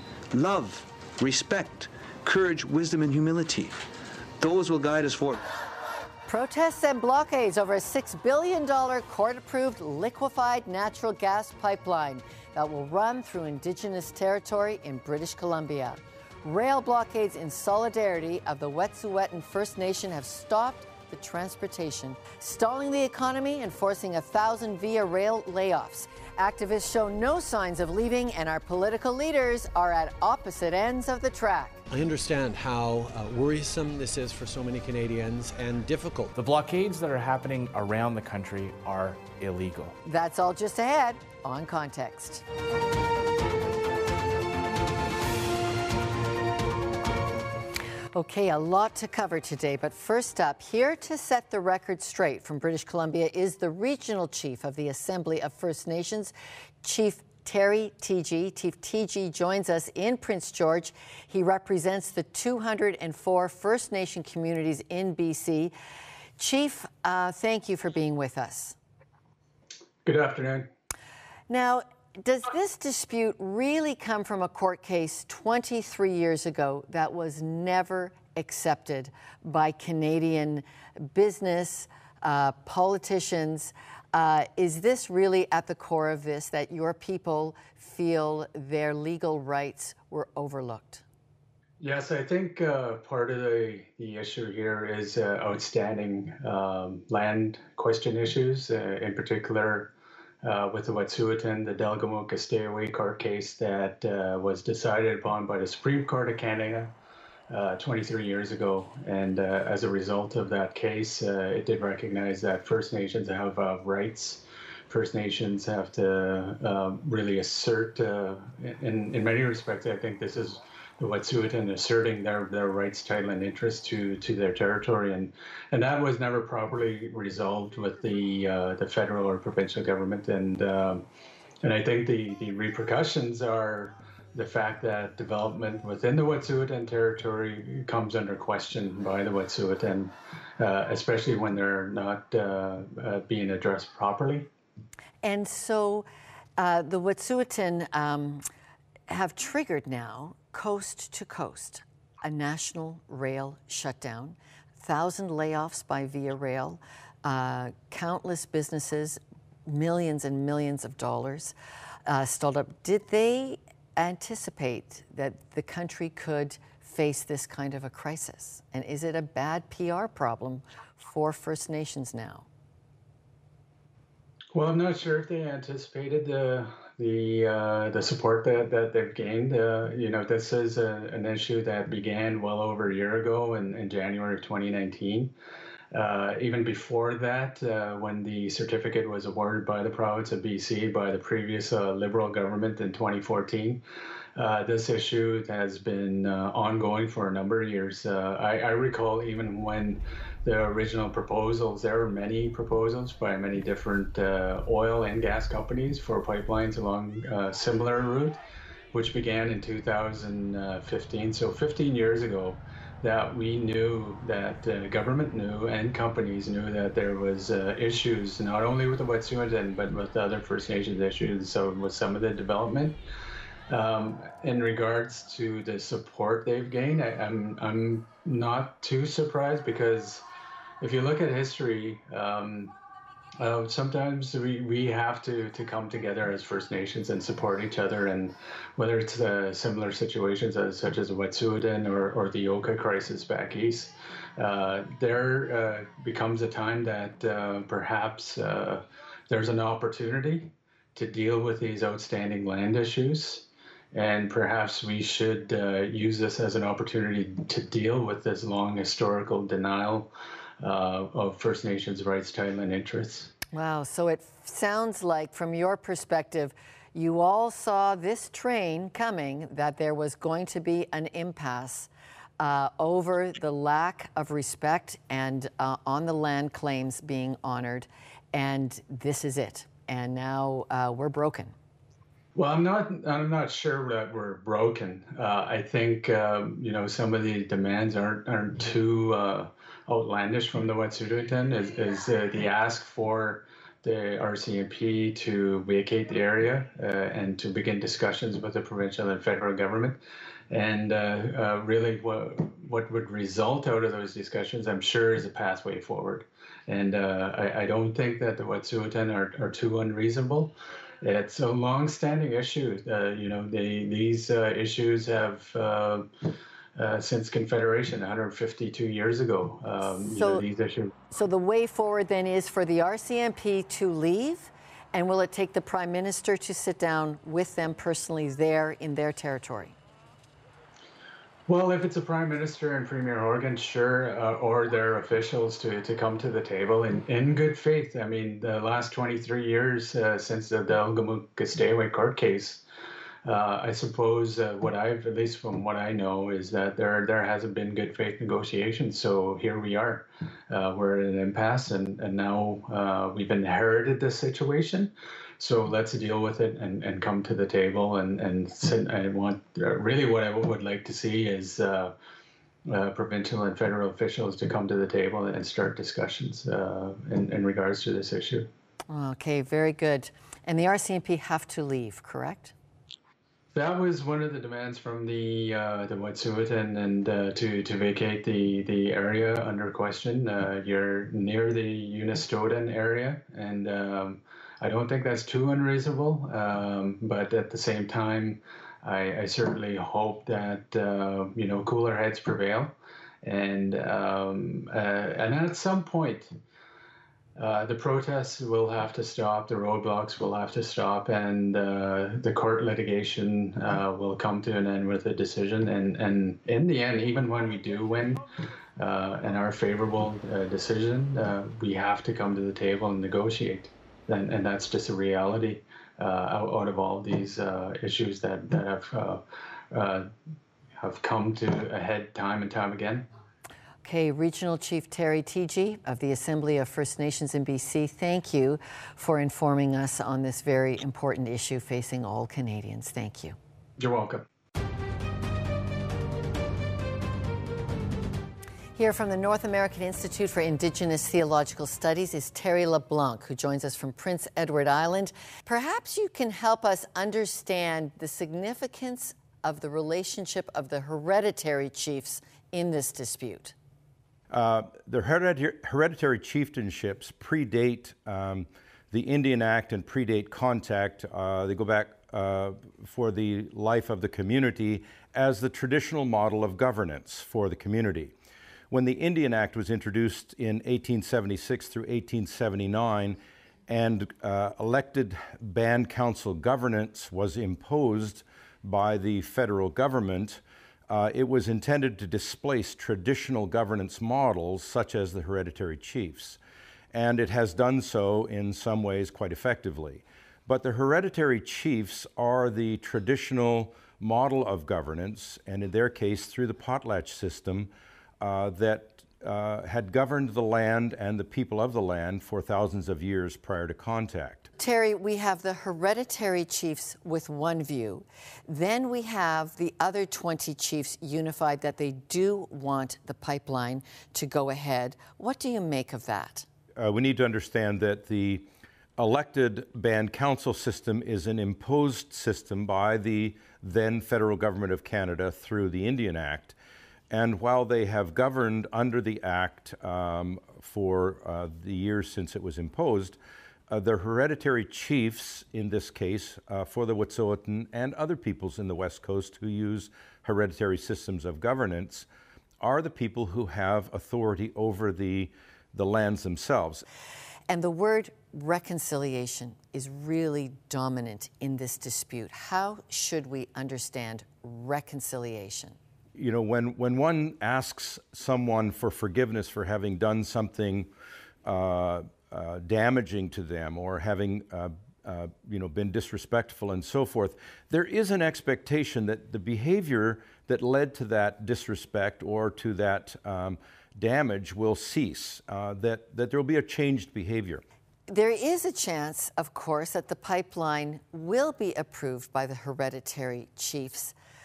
love, respect, courage, wisdom, and humility. Those will guide us forward. Protests and blockades over a $6 billion court approved liquefied natural gas pipeline that will run through Indigenous territory in British Columbia. Rail blockades in solidarity of the Wet'suwet'en First Nation have stopped the transportation, stalling the economy and forcing a thousand Via Rail layoffs. Activists show no signs of leaving, and our political leaders are at opposite ends of the track. I understand how uh, worrisome this is for so many Canadians and difficult. The blockades that are happening around the country are illegal. That's all just ahead on Context. Okay, a lot to cover today, but first up, here to set the record straight from British Columbia is the regional chief of the Assembly of First Nations, Chief Terry Teegee. Chief Teegee joins us in Prince George. He represents the 204 First Nation communities in BC. Chief, uh, thank you for being with us. Good afternoon. Now, does this dispute really come from a court case 23 years ago that was never accepted by Canadian business, uh, politicians? Uh, is this really at the core of this that your people feel their legal rights were overlooked? Yes, I think uh, part of the, the issue here is uh, outstanding um, land question issues, uh, in particular uh, with the Wet'suwet'en, the Delgamuukw Gisday'wa Court case that uh, was decided upon by the Supreme Court of Canada uh, 23 years ago. And uh, as a result of that case, uh, it did recognize that First Nations have uh, rights. First Nations have to really assert, in, in many respects, I think this is the Wet'suwet'en asserting their, their rights, title, and interest to, to their territory, and and that was never properly resolved with the uh, the federal or provincial government, and um, and I think the the repercussions are the fact that development within the Wet'suwet'en territory comes under question by the Wet'suwet'en, uh, especially when they're not uh, uh being addressed properly. And so, uh, the Wet'suwet'en um, have triggered now coast to coast, a national rail shutdown, thousand layoffs by Via Rail, uh, countless businesses, millions and millions of dollars uh, stalled up. Did they anticipate that the country could face this kind of a crisis? And is it a bad PR problem for First Nations now? Well, I'm not sure if they anticipated the the uh, the support that, that they've gained. Uh, you know, this is a, an issue that began well over a year ago in, in January of 2019. Uh, even before that, uh, when the certificate was awarded by the province of BC by the previous uh, Liberal government in 2014, uh, this issue has been ongoing for a number of years. I, I recall even when the original proposals. There were many proposals by many different uh, oil and gas companies for pipelines along a uh, similar route, which began in 2015. So 15 years ago, that we knew that uh, government knew and companies knew that there was uh, issues not only with the Wet'suwet'en but with other First Nations issues. So with some of the development. Um, in regards to the support they've gained, I, I'm I'm not too surprised because if you look at history, um, uh, sometimes we, we have to, to come together as First Nations and support each other. And whether it's uh, similar situations as, such as Wet'suwet'en or, or the Oka crisis back east, uh, there uh, becomes a time that uh, perhaps uh, there's an opportunity to deal with these outstanding land issues. And perhaps we should use this as an opportunity to deal with this long historical denial of First Nations rights, title, and interests. Wow. So it sounds like, from your perspective, you all saw this train coming, that there was going to be an impasse uh, over the lack of respect and uh, on the land claims being honored. And this is it. And now uh, we're broken. Well, I'm not. I'm not sure that we're broken. Uh, I think um, you know some of the demands aren't aren't too uh, outlandish from the Wet'suwet'en is, is uh, the ask for the RCMP to vacate the area uh, and to begin discussions with the provincial and federal government. And uh, uh, really, what, what would result out of those discussions, I'm sure, is a pathway forward. And uh, I, I, don't think that the Wet'suwet'en are, are too unreasonable. It's a long-standing issue. Uh, you know, they, these uh, issues have uh, since Confederation 152 years ago. Um, so, you know, these issues. So the way forward then is for the RCMP to leave, and will it take the Prime Minister to sit down with them personally there in their territory? Well, if it's a prime minister and Premier Horgan, sure, uh, or their officials to, to come to the table in, in good faith. I mean, the last 23 years uh, since the Delgamuukw Gisday'wa Court case, uh, I suppose uh, what I've, at least from what I know, is that there there hasn't been good faith negotiations. So here we are, uh, we're in an impasse, and and now uh, we've inherited this situation. So let's deal with it and, and come to the table and and sit, I want uh, really what I would like to see is. Uh, provincial and federal officials to come to the table and start discussions in, in regards to this issue. Okay, very good. And the RCMP have to leave, correct? That was one of the demands from the uh, the Wet'suwet'en and uh, to to vacate the the area under question. Uh, you're near the Unistoten area, and um, I don't think that's too unreasonable. Um, but at the same time, I, I certainly hope that uh, you know cooler heads prevail, and um, uh, and at some point. Uh, the protests will have to stop, the roadblocks will have to stop, and uh, the court litigation uh, will come to an end with a decision. And, and in the end, even when we do win uh, and our favorable uh, decision, we have to come to the table and negotiate. And, and that's just a reality out, out, of all these issues that, that have, have come to a head time and time again. Okay, Regional Chief Terry Teegee of the Assembly of First Nations in BC, thank you for informing us on this very important issue facing all Canadians. Thank you. You're welcome. Here from the North American Institute for Indigenous Theological Studies is Terry LeBlanc, who joins us from Prince Edward Island. Perhaps you can help us understand the significance of the relationship of the hereditary chiefs in this dispute. Uh, hereditary, hereditary, chieftainships predate um, the Indian Act and predate contact. Uh, they go back uh, for the life of the community as the traditional model of governance for the community. When the Indian Act was introduced in 1876 through 1879 and uh, elected band council governance was imposed by the federal government, uh, it was intended to displace traditional governance models such as the hereditary chiefs, and it has done so in some ways quite effectively. But the hereditary chiefs are the traditional model of governance, and in their case, through the potlatch system, uh, that uh, had governed the land and the people of the land for thousands of years prior to contact. Terry, we have the hereditary chiefs with one view. Then we have the other 20 chiefs unified that they do want the pipeline to go ahead. What do you make of that? Uh, we need to understand that the elected band council system is an imposed system by the then federal government of Canada through the Indian Act. And while they have governed under the Act um, for uh, the years since it was imposed, uh, the hereditary chiefs, in this case, uh, for the Wet'suwet'en and other peoples in the West Coast who use hereditary systems of governance, are the people who have authority over the, the lands themselves. And the word reconciliation is really dominant in this dispute. How should we understand reconciliation? You know, when, when one asks someone for forgiveness for having done something uh, uh, damaging to them or having uh, uh, you know, been disrespectful and so forth, there is an expectation that the behavior that led to that disrespect or to that um, damage will cease, uh, that, that there will be a changed behavior. There is a chance, of course, that the pipeline will be approved by the hereditary chiefs,